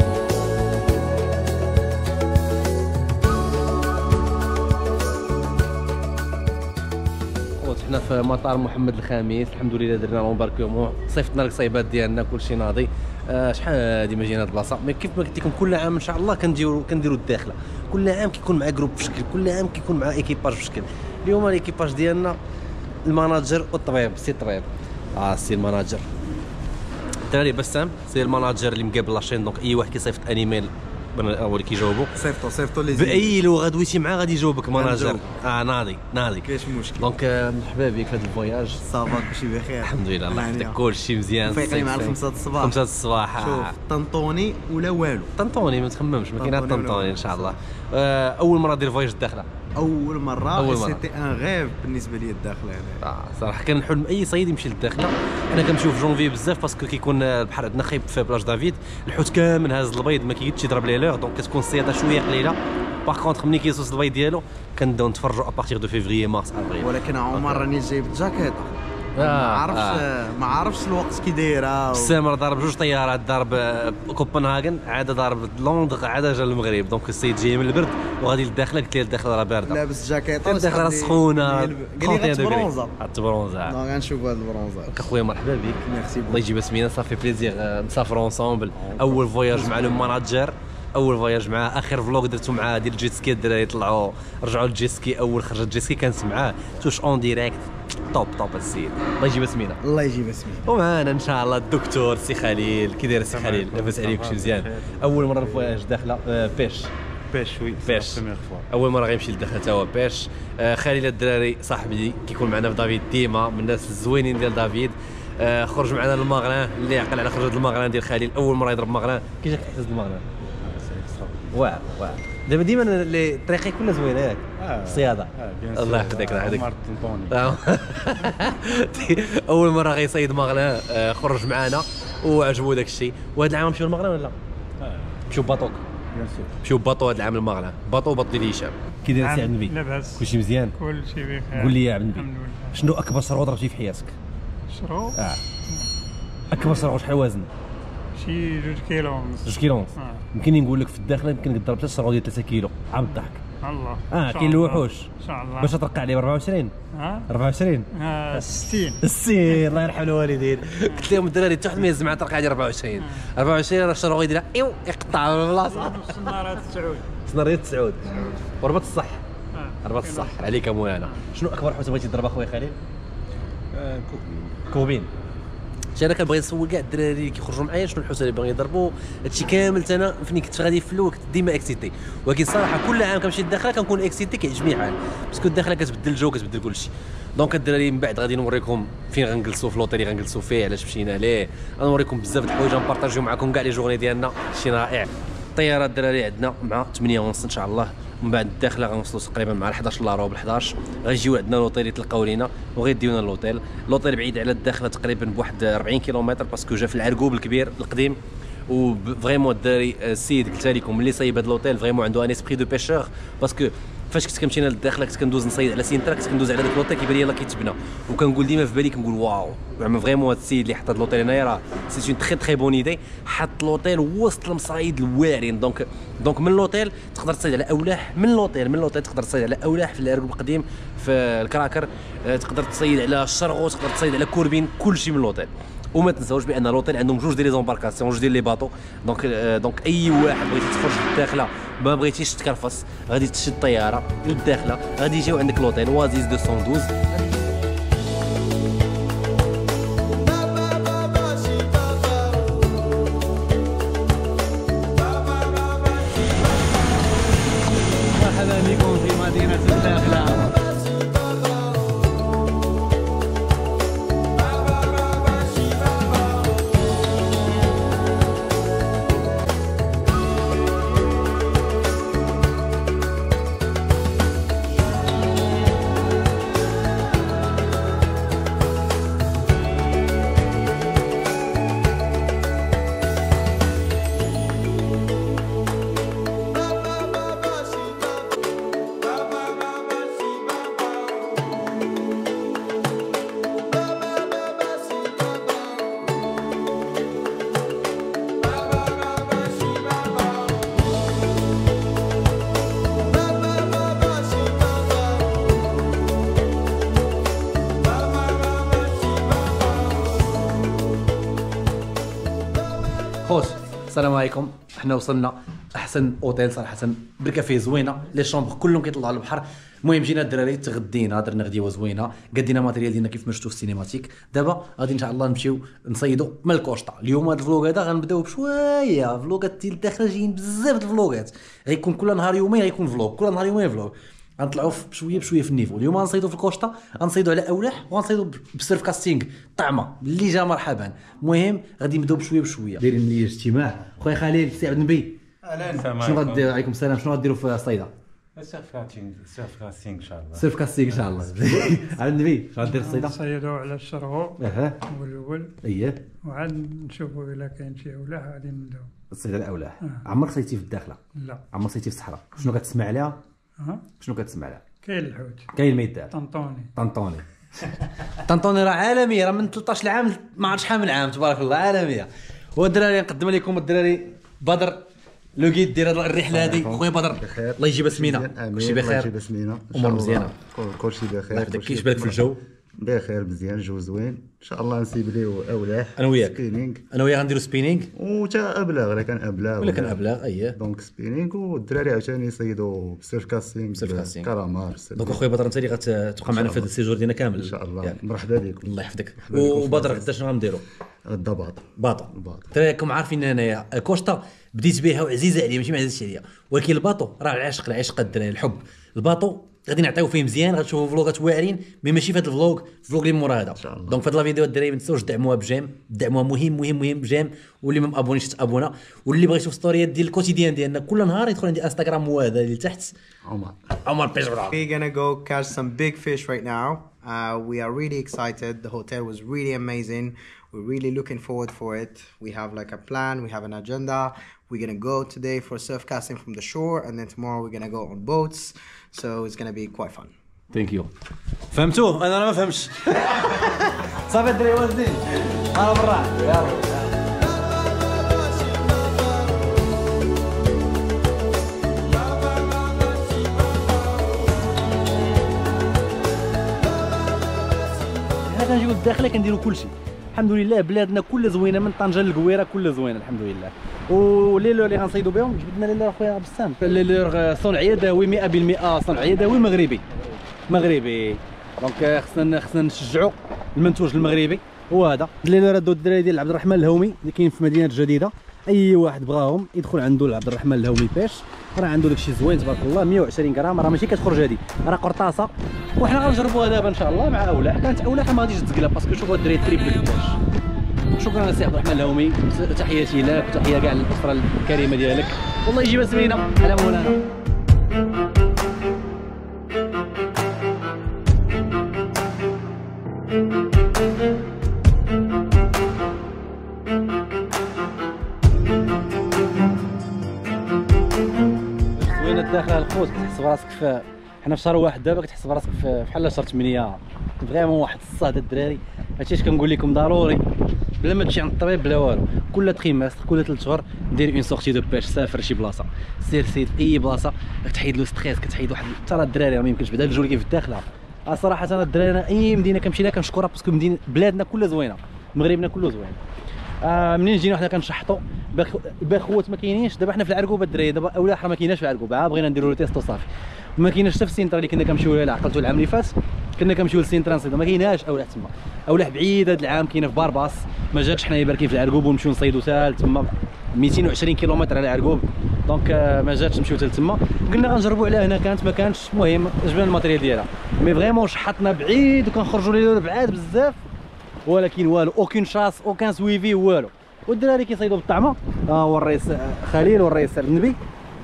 مطار محمد الخامس. الحمد لله درنا لومباركومون صيفطنا القصيبات ديالنا كلشي ناضي. آه شحال هادي ما جينا البلاصة؟ مي كيف ما قلت لكم كل عام إن شاء الله كنديروا كنديروا الداخلة. كل عام كيكون مع جروب في شكل كل عام كيكون مع ايكيباج في شكل اليوم الايكيباج ديالنا الماناجر والطبيب سي الطبيب. آه سي الماناجر. الدراري بسام سي الماناجر اللي مقابل لاشين. دونك أي واحد كيصيفط أنيميل. هو اللي كيجاوبو. صيفطوا صيفطوا لي باي لغه دويتي معاه غادي يجاوبك غنجاوب. آه ناضي ناضي. كاش مشكل. دونك آه، مرحبا بك في هذا الفواياج صافا كلشي بخير. الحمد لله الله يعني يحفظك كلشي مزيان. فايقين مع صيف- الخمسة د الصباح. خمسة د الصباح. شوف. طنطوني ولا والو؟ طنطوني ما تخممش ما كاين طنطوني إن. شاء الله. آه، أول مرة دير فواياج الداخلة. أول مرة أول مرة. سيتي ان غيف بالنسبة لي الداخلة هنا آه صراحة كان حلم أي صيد يمشي للداخلة. حنا كنمشيو في جونفي بزاف باسكو كيكون البحر عندنا خايب في بلاج دافيد. الحوت كامل هاز البيض ما كيقدش يضرب لي لور دونك كتكون الصياده شوية قليله باغ كونتخ ملي كيصوص البيض ديالو كنبداو نتفرجوا ابارتيغ دو فيفري مارس افريل ولكن عمر راني جايب جاكيطه ما آه، عرفش آه. ما عرفش الوقت كي دايرة و- السامر ضرب جوج طيارات ضرب آه، كوبنهاغن عاد ضرب لندن عاد جا للمغرب. دونك السيد جاي من البرد وغادي للداخله قلت لي الداخله راه باردة. لابس جاكيطه الداخله راه سخونة. قال لي غتبرونزا تبرونزا دونك غنشوف هذا البرونزا أخويا مرحبا بك. ميرسي الله يجيب سمينا صافي بليزير نسافروا انصومبل أول فواياج مع لو ماناجر أول فواياج مع آخر فلوغ درتو معاه ديال الجيت سكي الدراري طلعوا رجعوا للجيت سكي أول خرجه الجيت سكي كانت معاه توش اون ديريكت توب توب السيد. الله يجيب سمينا الله يجيب اسمي ومعنا إن شاء الله الدكتور سي خليل. كي داير سي خليل؟ لاباس عليك شي مزيان. أول مرة فواياج داخلة آه، بيش la première fois. أول مرة غيمشي للداخل تا هو باش آه خليل الدراري صاحبي كيكون معنا في دافيد ديما من الناس الزوينين ديال دافيد. آه خرج معنا للمغران اللي يعقل على خرجة المغران ديال خليل. أول مرة يضرب مغران كي جاك احساس المغران واعر واعر. دابا ديما اللي طريقي كلها زوينة ياك. آه. الصياده آه، الله. يحفظك آه، الله يحفظك عمر طنطوني. آه. أول مرة غيصيد آه، خرج معنا وعجبو داك الشيء وهذا العام نمشيو للمغران ولا آه، نمشيو باطوك. مشيو باطو هذا العام للمغران باطو باطو ديال هشام. كي داير سي عبد النبي. لاباس. كلشي مزيان. كل شيء بخير. قول لي يا عبد النبي الحمد لله. شنو أكبر شروط ضربتي في حياتك؟ شرو آه. أكبر شروط شحال وزن شي جوج كيلو ونص. جوج كيلو ونص. آه. يمكن نقول لك في الداخله يمكن ضربت ثلاث شروط ديال 3 كيلو. عام الضحك الله. آه كاين. الوحوش. إن شاء الله. باش ترقع عليه ب 24 ها؟ 24 آه، 60 السي الله يرحم الوالدين. قلت لهم الدراري حتى واحد ما يهز معاه ترقع عليه 24 24 راه شرو يدير ايوا يقطع. من البلاصه السنارات السعود سناريه تسعود. وربط الصح. آه. ربط الصح. عليك مولانا. شنو أكبر حوت بغيتي تضرب اخويا خليل كوبين. شي أنا كنبغي نسول كاع الدراري اللي كيخرجوا معايا شنو الحوت اللي باغيين يضربوا هادشي كامل أنا فين كنت غادي في الأول كنت ديما اكسيتي. ولكن صراحة كل عام كنمشي للداخله كنكون اكسيتي كيعجبني حال. باسكو الداخله كتبدل الجو كتبدل كل شيء دونك الدراري من بعد غادي نوريكم فين غنجلسوا في لوطيل اللي غنجلسوا فيه علاش مشينا ليه. غنوريكم بزاف د الحوايج غنبارطاجيو معكم كاع لي جورني ديالنا. شي رائع. الطياره الدراري عندنا مع 8 ونص إن شاء الله. من بعد الداخله غنوصلوا تقريبا مع 11 الا ربع 11 غيجيو عندنا لوطيل يتلقاو لينا وغيديونا لوطيل. لوطيل بعيد على الداخله تقريبا بواحد 40 كيلومتر باسكو جا في العرقوب الكبير القديم. وفريمون الدراري السيد قلت لكم ملي صايب هذا لوطيل فريمون عنده ان اسبري دو بيشور باسكو فاش كنت كنمشي للداخله كنت كندوز نصيد على سينترا كنت كندوز على داك لوطيل كيبان لي يلاه كيتبنى. وكنقول ديما في بالي كنقول واو. زعما فريمون هذا السيد اللي حط هذا لوطيل هنايا راه سي اون تري تري بون ايدي حط لوطيل وسط المصايد الواعرين دونك دونك من لوطيل تقدر تصيد على أولاح من لوطيل من لوطيل تقدر تصيد على أولاح في العرب القديم في الكراكر. آه، تقدر تصيد على الشرغو تقدر تصيد على كوربين كلشي من لوطيل. وما تنساوش بأن لوطيل عندهم جوج ديال لي زومباركاسيون جوج ديال لي باطو. دونك آه، دونك أي واحد بغيتي تخرج للداخله ما بغيتيش تكرفص غادي تشد الطياره للداخله غادي يجيو عندك لوطيل وأزيز 212 السلام عليكم. حنا وصلنا أحسن أوتيل صراحة بالكافيه زوينة. لي شومبر كلهم كيطلعوا على البحر المهم جينا الدراري تغدينا درنا غديوة زوينة قدينا ماتريال ديالنا كيف ما شفتوا في السينماتيك دابا غادي إن شاء الله نمشيو نصيدوا من الكوشطة. اليوم هذا الفلوق هذا غنبداو بشوية. فلوقات ديال الداخله جايين بزاف د الفلوقات. غيكون كل نهار يومين غيكون فلوق. كل نهار يومين فلوق. غنطلعوا بشوية بشوية في النيفو. اليوم غنصيدوا في الكوشطة غنصيدوا على أولاح وغنصيدوا بسيرف كاستينغ طعمة اللي جا مرحبا. المهم غادي نبداو بشوية بشوية. دايرين لي اجتماع. خويا خليل سي عبد النبي شنو غدير عليكم. السلام. شنو غديروا في الصيده سيرف كاتينغ سيرف كاتينغ إن شاء الله. سيرف كاستينغ إن شاء الله. عبد النبي شنو غدير الصيده نصيدوا على الشرغو أها. هو الأول أييه. وعاد نشوفوا إلا كاين شي أولاح غادي نبداو. الصيده الاولاح عمرك صيدتي في الداخلة؟ لا. عمرك صيدتي في الصحراء؟ شنو كتسمع عليها؟ ها شنو كتسمع عليها كاين الحوت. كاين الميدان طنطوني. طنطوني. طنطوني راه عالمية راه من 13 عام ما عرفتش شحال من عام تبارك الله عالمية. والدراري نقدم لكم الدراري بدر. لو ديال هاد الرحلة هذه خويا بدر بخير الله يجيب سمينة. كلشي الله بخير يجيب سمينة. إن شاء امور الله. مزيانة. كل- كلشي بخير الله كيش بالك في الجو؟ بخير مزيان الجو زوين. إن شاء الله نسيبليو أولاح أنا وياك. سبينينغ أنا وياه غنديروا سبينينغ وتا ابلاغ الا كان ابلاغ ولا كان ابلاغ أييه. دونك سبينينغ والدراري عاوتاني يصيدوا بسيرف كاسينغ بسيرف كاسينغ. كرامار دونك أخويا بدر أنت اللي غتبقى معنا في هذا السيجور ديالنا كامل. إن شاء الله. ياك. مرحبا بكم الله يحفظك. وبدر. غدا شنو غنديروا الضباط باطو باطو. راكم عارفين انايا كوستا بديت بها وعزيزة عليا ماشي ما عزيزش عليا. ولكن الباطو راه العشق العشق الدراري الحب. الباطو غادي نعطيو فيه مزيان غتشوفوا فلوغات واعرين مي ماشي في هذا الفلوغ الفلوغ اللي مورا هذا. دونك في هذا الفيديو الدراري ما تنساوش دعموها بجيم دعموها مهم مهم مهم بجيم واللي ما مابونيش تابونا واللي بغى يشوف ستوريات ديال الكوتيديان ديالنا كل نهار يدخل عندي انستغرام هو هذا اللي تحت عمر عمر بيجبر We're gonna go catch some big fish right now. Uh, we are really excited. The hotel was really amazing. We're really looking forward for it. We have like a plan, we have an agenda. We're gonna go today for surf casting from the shore, and then tomorrow we're gonna go on boats. So it's gonna be quite fun. ثانك يو فهمتوه أنا ما فهمتش صافي الدراري واجدين أنا برا يلا كنجيو للداخله كنديروا كلشي الحمد لله بلادنا كل زوينه من طنجه للقويره كل زوينه الحمد لله ولي لور اللي غنصيدوا بهم جبدنا لي لور خويا بسام لي لور صنع يدوي 100% صنع يدوي مغربي مغربي دونك خصنا خصنا نشجعوا المنتوج المغربي هو هذا لي لور هادو الدراري ديال عبد الرحمن الهومي اللي كاين في مدينه جديده أي واحد بغاهم يدخل عنده لعبد الرحمن الهومي باش راه عنده داكشي زوين تبارك الله 120 غرام. راه ماشي كتخرج هذه راه قرطاسة. وحنا غنجربوها دابا إن شاء الله مع اولاح كانت اولاح ما غاديش تقلب باسكو شوفوا الدراري تريبل باش شكرا سي عبد الرحمن الهومي. تحياتي لك وتحية كاع للأسرة الكريمة ديالك. والله يجيبها سمينه على مولانا. داخل القوس كتحس براسك في حنا في شهر واحد دابا كتحس براسك في بحال شهر 8 فريمون واحد الصهد الدراري. هادشي اش كنقول لكم؟ ضروري. بلا ما تمشي عند الطبيب بلا والو. كل تخيماستر كل ثلاث شهور دير اون سورتي دو باش سافر شي بلاصة. سير سير اي بلاصة. كتحيد له ستريس كتحيد واحد ترى الدراري ما يمكنش بعدا الجول كيف الداخله آه صراحة أنا الدراري أي مدينة كنمشي لها كنشكرها باسكو مدينه بلادنا كلها زوينة. مغربنا كله زوين آه منين جينا حنا كنشحطوا باخ- باخوات ما كاينينش. دابا حنا في العرقوبة الدراري. دابا أولا حنا ما كايناش في العرقوبة. عا بغينا نديروا تيست وصافي. ما كايناش حتى في السينترا اللي كنا كنمشيو لها عقلتوا العام اللي فات. كنا كنمشيو للسينترا نصيدوا ما كايناش أولا تما. أولا بعيد هذا العام كاينة في بارباس. ما جاتش حنايا باركين في العرقوب ونمشيو نصيدوا حتى تما 220 كيلومتر على العرقوب دونك آه، ما جاتش نمشيو حتى تما. قلنا غنجربوا على هنا. كانت ما كانش المهم جبنا الماتريال ديالها. مي فريمون شحطنا بعيد وكنخرجوا ليه بعاد بزاف. ولكن والو أوكين شاس اوكان سويفي والو. والدراري كيصيدوا بالطعمة ها هو الرئيس خليل والرئيس النبي.